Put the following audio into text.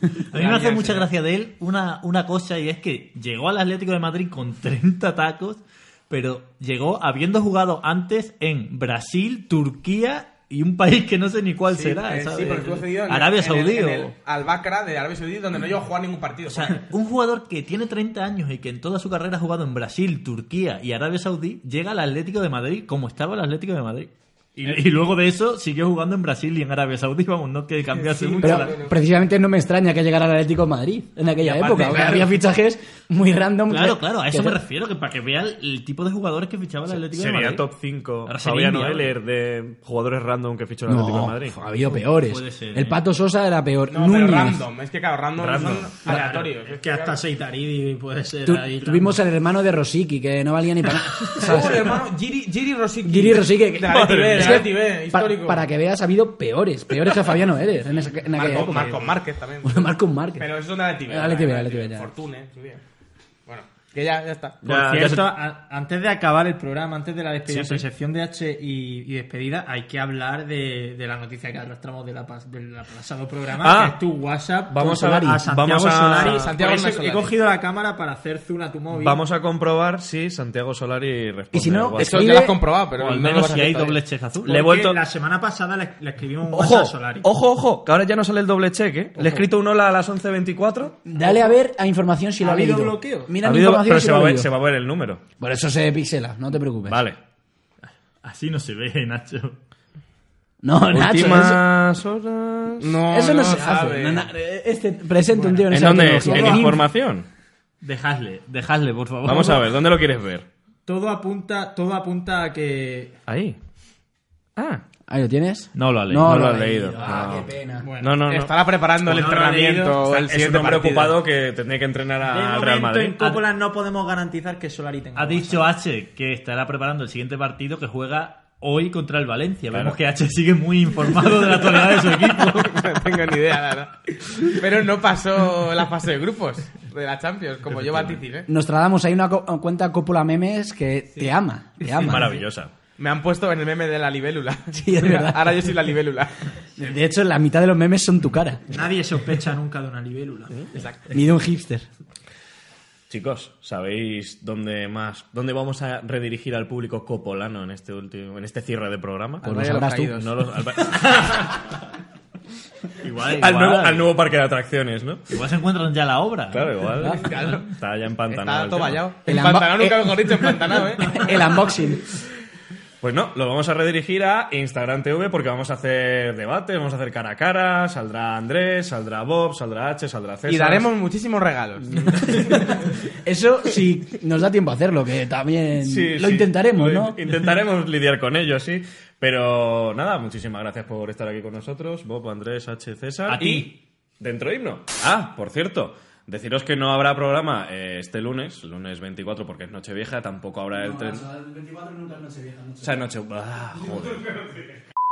A mí me hace mucha gracia de él una, una cosa y es que llegó al Atlético de Madrid con 30 tacos, pero llegó habiendo jugado antes en Brasil, Turquía y y un país que no sé ni cuál será. eh, ¿sabes? sí, porque estuvo cedido en- Arabia en el- Saudí en o- el Al Bakra de Arabia Saudí, donde no llegó a jugar ningún partido. O sea, un jugador que tiene 30 años y que en toda su carrera ha jugado en Brasil, Turquía y Arabia Saudí, llega al Atlético de Madrid como estaba el Atlético de Madrid. Y, Eh. y luego de eso siguió jugando en Brasil y en Arabia Saudí, vamos, no que cambiase mucho. Eh, Pero la- precisamente no me extraña que llegara al Atlético de Madrid en aquella Y aparte, época. porque claro. Había fichajes muy random. Claro, que- claro, a que eso me hacer- refiero, que para que vea el, el tipo de jugadores que fichaba el Atlético de Madrid. Sería top 5 Ahora sería Fabiano inviable. Heller de jugadores random que fichó el Atlético de No, Madrid. pf, ha habido peores. Puede ser, el eh. Pato Sosa era peor. No, pero Núñez. random. Es que, claro, random, Random. son aleatorios. Es que hasta Seitaridi puede ser. Tu- ahí tuvimos al hermano de Rosicki que no valía ni para nada. Joder, hermano, Giri, Giri Rosicky. Giri Rosicky. De la Leti B, de Es la que Leti B, pa- histórico. para que veas, ha habido peores. Peores que Fabiano Eres en, esa- en aquella Marcos, época. Marcos Márquez también. Bueno, Marcos Márquez. Pero esos son de la Leti B. La Leti B, de la Leti B, ya. Fortune, en su día. Bueno, que ya, ya está. Por Ya- ya cierto, se- a- antes de acabar el programa, antes de la despedida, Sí, sí. sección de H y, y despedida, hay que hablar de, de la noticia que arrastramos de la pas- del pasado programa, Ah. que es tu WhatsApp. Vamos con a- Solari. a Santiago vamos a- Solari. Santiago Por eso Solari. He cogido la cámara para hacer zoom a tu móvil. Vamos a comprobar si Santiago Solari responde. Y si no, al WhatsApp. es- Eso ya lo has comprobado, pero O no lo al menos vas a si hay aceptar. doble cheque azul. Le he vuelto- La semana pasada le, le escribimos un Ojo, WhatsApp a Solari. ojo, ojo, que ahora ya no sale el doble cheque. ¿eh? Le he escrito un hola a las 11.24. Dale a ver a información si ¿Ha lo ha habido leído. bloqueo? Mira Ha la habido- información pero si se lo va, ha a ver, leído. se va a ver el número. Por eso se pixela, no te preocupes. Vale. Así no se ve, Nacho. No, Nacho, eso, Últimas horas. No, eso no, se sabe. hace. No, na- este presente un tío en, ¿En esa dónde es? tecnología. En información. Dejadle, dejadle, por favor. Vamos a ver, ¿dónde lo quieres ver? Todo apunta, todo apunta a que. Ahí. Ah. Ahí lo tienes. No lo ha leído. No No lo lo has ha leído. Ah, No. qué pena. Bueno, No, no, no. Estará preparando el No lo ha leído. entrenamiento. O sea, es el un siguiente hombre partido. ocupado que tendría que entrenar de a- al momento Real en Madrid. Coppola no podemos garantizar que Solari tenga. Ha un WhatsApp. dicho H que estará preparando el siguiente partido que juega hoy contra el Valencia. Claro. Vemos que H sigue muy informado de la actualidad de su equipo. no tengo ni idea, la verdad. Pero no pasó la fase de grupos de la Champions, como yo vaticiné. Nostradamus, hay una co- cuenta Coppola Memes que te ama, te ama. Maravillosa. Me han puesto en el meme de la libélula. Sí, es verdad. Ahora yo soy la libélula. De hecho, la mitad de los memes son tu cara, Nadie sospecha nunca de una libélula. ni de un hipster. Ah, Chicos, ¿sabéis dónde más, dónde vamos a redirigir al público copolano en este último, en este cierre de programa? Pues Al lo Valle de los sabrás tú. Caídos. No los- al, Igual, al igual. nuevo, al nuevo parque de atracciones, ¿no? Igual se encuentran ya la obra. Claro, igual. Está ya empantanado. Está el todo tema. vallado. El En amba- Pantanal nunca mejor dicho, en Pantanal, ¿eh? El unboxing. Pues no, lo vamos a redirigir a Instagram TV porque vamos a hacer debate, vamos a hacer cara a cara, saldrá Andrés, saldrá Bob, saldrá H, saldrá César. Y daremos muchísimos regalos. Eso sí nos da tiempo a hacerlo, que también Sí, lo sí. intentaremos, Lo ¿no? in- Intentaremos lidiar con ello, sí. Pero nada, muchísimas gracias por estar aquí con nosotros, Bob, Andrés, H, César. A ti. Y Dentro himno. Ah, por cierto. Deciros que no habrá programa eh, este lunes, lunes 24, porque es Nochevieja, tampoco habrá el 30. O sea, noche. Ah, joder.